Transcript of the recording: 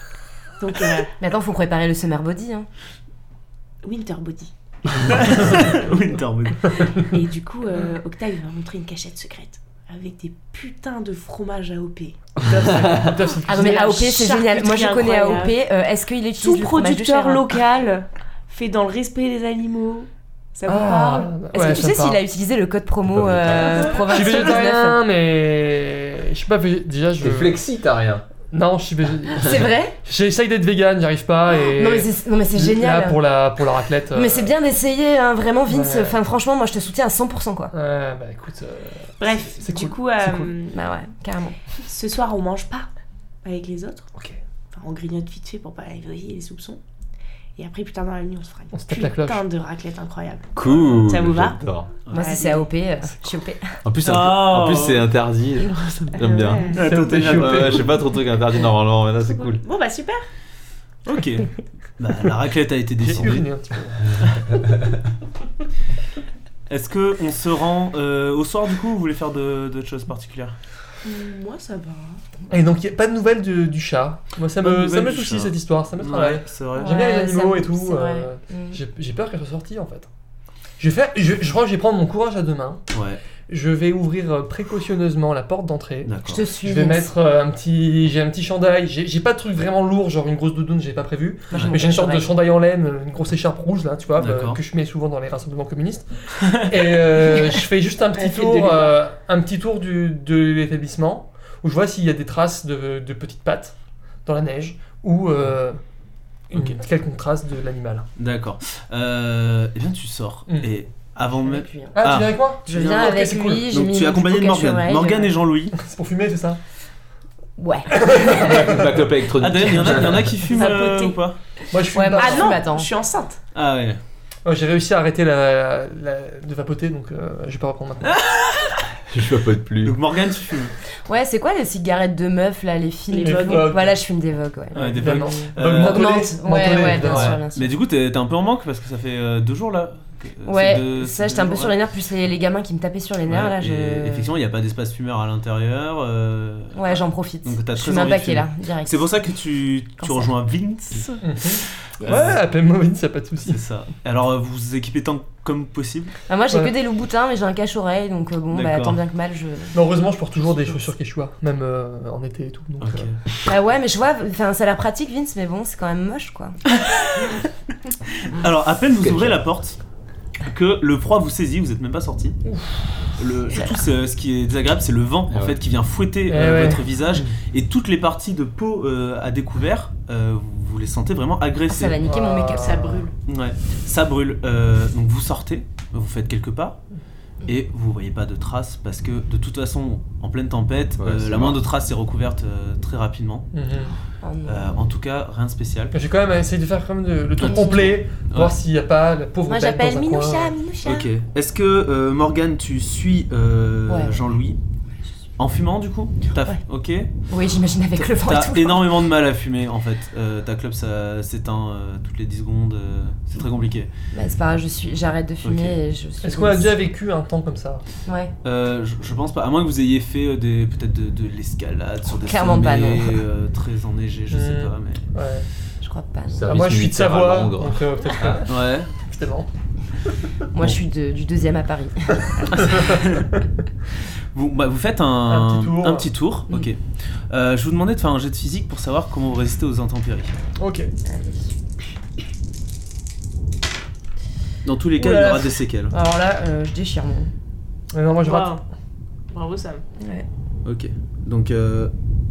Donc, euh, Mais attends, faut préparer le summer body. Hein. Winter Body. Winterwood. Et du coup, euh, Octave m'a montré une cachette secrète avec des putains de fromages AOP. Octave, c'est- Ah non, mais AOP, c'est Charcuterie génial. Moi je connais incroyable. AOP. euh, Est-ce qu'il utilise Tout le fromage de producteur hein. chèvre local, fait dans le respect des animaux. Ça vous parle Ah, Est-ce ouais, que tu ça sais parle. s'il a utilisé le code promo Pas euh, Je suis provincial 19? végétarien, mais. Je suis pas végé- Déjà, je. T'es flexi, t'as rien. Non, je suis végétarien. C'est vrai J'essaye d'être vegan, j'y arrive pas. Et... Ah, Non mais c'est- non, mais c'est génial. Là, pour la, pour la raclette. Mais euh, c'est bien d'essayer, hein, vraiment Vince. Ouais. Enfin, franchement, moi je te soutiens à 100% quoi. Ouais, bah écoute. euh, Bref, c'est du cool, coup, c'est euh, cool. Bah ouais, carrément. ce soir, on mange pas avec les autres. Ok. Enfin, on grignote vite fait pour pas éveiller les soupçons. Et après, putain, dans la nuit, on se fera une On se tape la putain cloche. de raclette incroyable. Cool. Ça vous va j'adore. Moi si c'est AOP, euh, je suis OP. En plus, c'est un peu- Ah. en plus, c'est interdit. genre, ça me- J'aime bien. Ouais. Attends, t'es Ouais, ouais, Oh. je sais pas trop de trucs interdits normalement, mais là c'est cool. Bon, bah super. Ok. Bah, la raclette a été J'ai décidée. uriné un petit peu. Est-ce que on se rend euh, au soir du coup ou vous voulez faire de- d'autres choses particulières Moi, ça va. Et donc, y a pas de nouvelles du, du chat. Moi, ça Pas de me, ça nouvelles me du touche chat. cette histoire, ça me travaille. c'est vrai. J'aime bien les Ouais, animaux ça- et tout, c'est vrai. euh, Mm. J'ai j'ai peur qu'elle soit sortie en fait. Je, vais faire, je, je crois que je vais prendre mon courage à deux mains. Ouais, Je vais ouvrir euh, précautionneusement la porte d'entrée. Je d'accord. te suis. Je vais Vince. mettre euh, un petit. J'ai un petit chandail. J'ai j'ai pas de truc vraiment lourd, genre une grosse doudoune, j'ai pas prévu. Moi, j'ai Mais j'ai mon une sorte de chandail en laine, une grosse écharpe rouge là, tu vois, euh, D'accord. que je mets souvent dans les rassemblements communistes. et euh, je fais juste un petit Elle fait de tour, l'humour. euh, un petit tour du, de l'établissement où je vois s'il y a des traces de, de petites pattes dans la neige ou euh, Ok. une quelconque trace de l'animal. D'accord. Euh, eh bien, tu sors. Mm. Et avant de mettre. Avec lui, hein. Ah, Ah. tu viens avec moi Je viens Ok, avec c'est lui. cool. j'ai Donc, mis tu es une accompagné de petite cache Morgane. oreille. Morgane et Jean-Louis. C'est pour fumer, c'est ça euh, Ouais. Backlop électronique. Ah, d'ailleurs, il y, en a- il y en a qui fument euh, Vapoter. ou pas Moi, je fume Ouais, pas. bah- Ah non, Attends. je suis enceinte. Ah, ouais. Ouais, J'ai réussi à arrêter la, la- de vapoter, donc euh, je vais pas reprendre maintenant. Je vois pas de plus. Donc, Morgane, tu fumes. Ouais, c'est quoi les cigarettes de meufs là, les filles Les et tout Vogue. Voilà, je fume des Vogue, ouais. Ouais, des Évidemment. vagues. Vogue Euh, mentholée, augmente. Ouais, mentholée, ouais, évidemment. bien sûr, bien sûr. Mais du coup, t'es t'es un peu en manque parce que ça fait euh, deux jours là. que- euh, Ouais, c'est deux- ça c'est j'étais un deux peu jours, sur ouais. les nerfs, plus les, les gamins qui me tapaient sur les nerfs Ouais, là. et Je... Effectivement, il n'y a pas d'espace fumeur à l'intérieur. euh, Ouais, j'en profite. Donc, t'as je très fume un envie de paquet fumer. là, direct. Ah, C'est pour ça que tu, Quand tu ça- rejoins Vince. Mhm. Euh, Ouais, appelle-moi Vince, y a pas de soucis. C'est ça. Alors, euh, vous vous équipez tant comme possible. Ah, moi j'ai Ouais. que des loups boutins, mais j'ai un cache-oreille donc euh, bon, bah D'accord. tant bien que mal je. Mais heureusement, je porte toujours des chaussures Quechua, même euh, en été et tout. Donc, Ok. euh, Ah ouais, mais je vois, enfin, ça a l'air pratique Vince, mais bon, c'est quand même moche quoi. Alors, à peine vous Quel ouvrez genre. la porte que le froid vous saisit, vous n'êtes même pas sorti. Le, surtout, euh, ce, ce qui est désagréable, c'est le vent Ah en ouais. fait qui vient fouetter Eh euh, ouais. votre Mm. visage et toutes les parties de peau euh, à découvert, euh, vous- vous les sentez vraiment agressées. Ah, Ça va niquer Ah. mon make-up. Ça brûle. Ouais, ça brûle. Euh, donc vous sortez, vous faites quelques pas, et vous voyez pas de traces parce que de toute façon, en pleine tempête, Ouais, euh, c'est la mort. moindre trace est recouverte euh, très rapidement. mhm. Oh, non. Euh, en tout cas, rien de spécial. J'ai quand même essayé de faire quand même le, le tour Ouais. complet, voir Ouais. s'il n'y a pas la pauvre Moi bête dans j'appelle un coin. Minoucha, Minoucha. Ok. Est-ce que euh, Morgane, tu suis euh, Ouais. Jean-Louis en fumant du coup T'as- Ouais. Ok. Oui, j'imagine avec le vent et T'as tout. énormément de mal à fumer en fait. Euh, ta clope ça s'éteint euh, toutes les 10 secondes. euh, c'est très compliqué. Bah, c'est pas grave, je suis, j'arrête de fumer Ok. et je suis. Est-ce qu'on a déjà vécu un temps comme ça Ouais. Euh, je, je pense pas, à moins que vous ayez fait euh, des peut-être de, de l'escalade sur des Clairement pas, sommets, non. euh, très enneigés, je sais Hmm. pas, mais Ouais. Je crois pas. non. Ça- Ah, Service moi, je suis de militaire à Savoie, Langres. donc euh, peut-être pas. ouais. Justement. Moi je suis de- du deuxième à Paris. Vous, bah, vous faites un, Un petit tour. petit tour, Hmm. ok. Euh, je vous demandais de faire un jet de physique pour savoir comment vous résistez aux intempéries. Ok. Dans tous les cas, Oula. il y aura des séquelles. Alors là, euh, je déchire mon. Mais Euh, non, moi, je rate. Bravo. Bravo Sam. Ouais. Ok. Donc, euh,